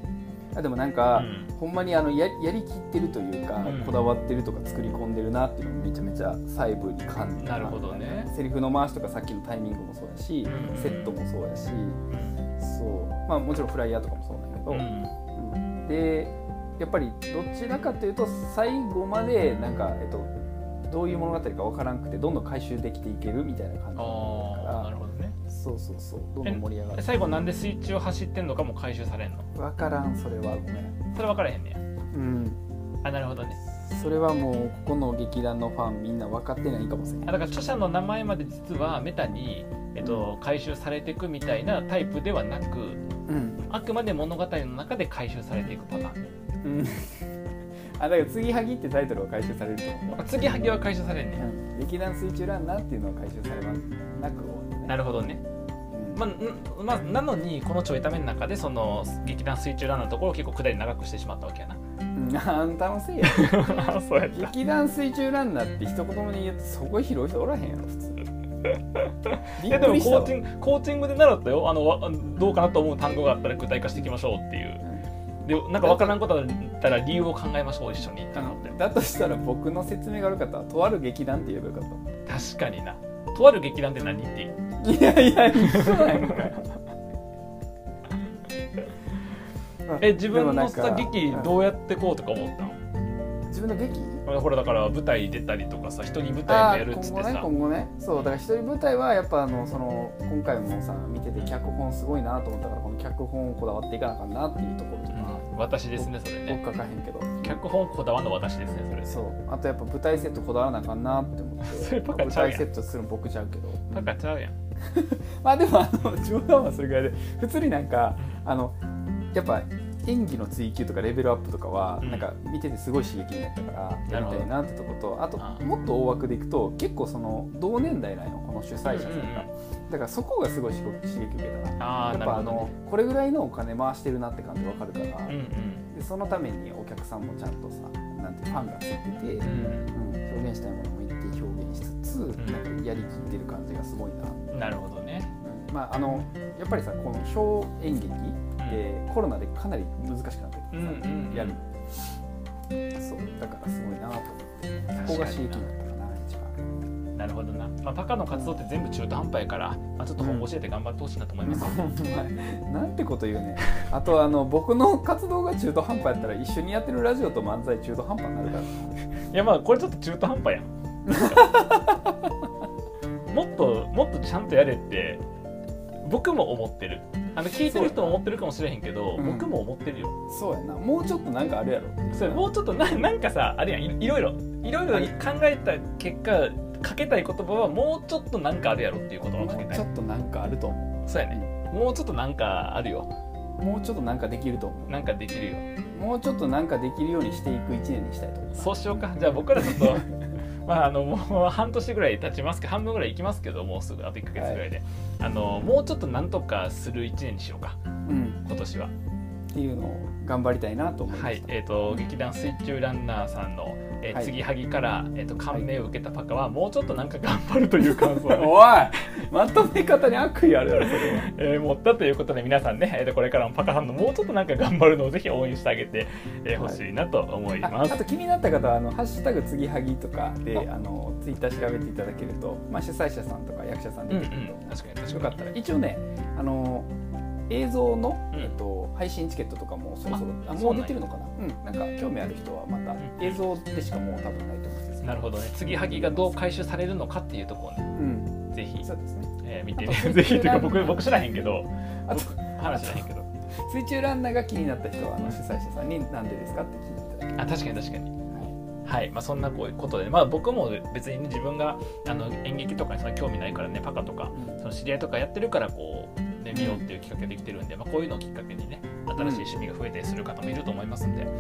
あでもなんか、うんほんまにあのややりきってるというか、うんこだわってるとか作り込んでるなっていうのをめちゃめちゃ細部に感じたなるほどねセリフの回しとかさっきのタイミングもそうやし、うんセットもそうやしうんそうまあもちろんフライヤーとかもそうなんだけど、うんでやっぱりどちらかというと最後までなんか、えっと、どういう物語か分からんくてどんどん回収できていけるみたいな感じああなるほどねそうそうそうどんどん盛り上がる最後なんで水中走ってんのかも回収されんの分からんそれはごめん、それ分からへんねやうん、あなるほどねそれはもうここの劇団のファンみんな分かってないかもしれあなだいから著者の名前まで実はメタに、えっと、回収されていくみたいなタイプではなくうん、あくまで物語の中で回収されていくパターンうん、あだから「継ぎはぎ」ってタイトルは回収されると思うあ次ハゲは回収されんねうん劇団水中ランナーっていうのは回収されなく終わるやなるほどね、まあんまあ、なのにこのちょいための中でその劇団水中ランナーのところを結構下り長くしてしまったわけ やなうんあんたのせいやあそうやっ 劇団水中ランナーって一言も言うとそこ広い人おらへんやろ普通びやっでくもりしたコーわチングコーチングで習ったよあのわどうかなと思う単語があったら具体化していきましょうっていうでなんか分からんことあったら理由を考えましょう一緒にってなってだとしたら僕の説明が悪かったらとある劇団って言えばよかっ確かになとある劇団って何っていうたいやいや一緒やんかえ自分のさでも劇なんかどうやってこうとか思ったの自分の劇ほらだから舞台出たりとかさ人に舞あ台あもやるっつーって今後ねさ今後ねそうだから一人舞台はやっぱあのその今回もさ見てて脚本すごいなと思ったからこの脚本をこだわっていかなあかんなっていうところとうか、ん私ですねそれ僕ね書かへんけど脚本こだわんの私ですねそれそうあとやっぱ舞台セットこだわらなあかんなって思っそれてバカ舞ちゃうやん台セットするの僕ちゃうけどパカちゃうやんまあでもあの冗談はそれぐらいで普通になんかあのやっぱ演技の追求とかレベルアップとかは、うんなんか見ててすごい刺激になったからなるやほどりたいなってとことあとああもっと大枠でいくと結構その同年代なんよこの主催者さんが、うんうんだからそこがすごい刺激受けたああなやっなるぱほあどのねこれぐらいのお金回してるなって感じわかるから、うんうんでそのためにお客さんもちゃんとさなんてファンがついてて、ううん表現したいものも一定表現しつつ、なんかやりきってる感じがすごいなってんなるほどねうんまあ、あのやっぱりさこの小演劇ってコロナでかなり難しくなってうるんうんうんやるそうだからすごいなと思ってこ確こがか刺に激になったかな一番なるほどな、まあ、パカの活動って全部中途半端やから、まあ、ちょっと本教えて頑張ってほしいなと思います、お前 なんてこと言うねあとあの僕の活動が中途半端やったら一緒にやってるラジオと漫才中途半端になるからいやまあこれちょっと中途半端 やんもっともっとちゃんとやれって僕も思ってるあの聞いてる人も思ってるかもしれへんけど、うん僕も思ってるよそうやなもうちょっとなんかあるやろそれもうちょっとななんかさあれやんいいろいろいろいろあれ考えた結果かけたい言葉はもうちょっとなんかあるやろっていう言葉をかけもうたちょいっとなんかあると思そうやねもうちょっとなんかあるようもうちょっとなんかできると思なんかできるようもうちょっとなんかできるようにしていく一年にしたいと思うそうしようかじゃあ僕らちょっ とまああのもう半年ぐらい経ちますけど半分ぐらいいきますけどもうすぐあと1か月ぐらいで、あのもうちょっとなんとかする1年にしようかうん今年はっていうのを頑張りたいなと思いまはしいた、えー、と劇団水中ランナーさんの、えーはい継ぎはぎから、えー、と感銘を受けたパカはもうちょっとなんか頑張るという感想を、おいまとめ方に悪意あるやろそれはえー持ったということで皆さんね、えー、とこれからもパカさんのもうちょっとなんか頑張るのをぜひ応援してあげてえーほ、しいなと思いあますあ。と気になった方はあの「ハッシュタグつぎはぎ」とかでああのツイッター調べていただけると、まあ、主催者さんとか役者さんうんでうん出てくると、確かによ確かかっにたら一応ねあの映像の、うんえっと、配信チケットとかもそろそろああそもうなうんや出てるのかな、うん、なんか興味ある人はまたん映像でしかもう多分ないと思うんですけなるほどね継ぎはぎがどう回収されるのかっていうところをねうん、ぜひ、そうですねえー見て あとねぜひというか僕ライブ僕知らへんけどあと僕話知らへんけど水中ランナーが気になった人はあの主催者さんに「なんでですか?」って聞いていただけあ確かに確かにはいまあそんなこういうことでまあ僕も別にね自分があの演劇とかにそんな興味ないからねパカとかその知り合いとかやってるからこう、ね、見ようっていうきっかけできてるんで、まあ、こういうのをきっかけにね新しい趣味が増えたりする方もいると思いますんで、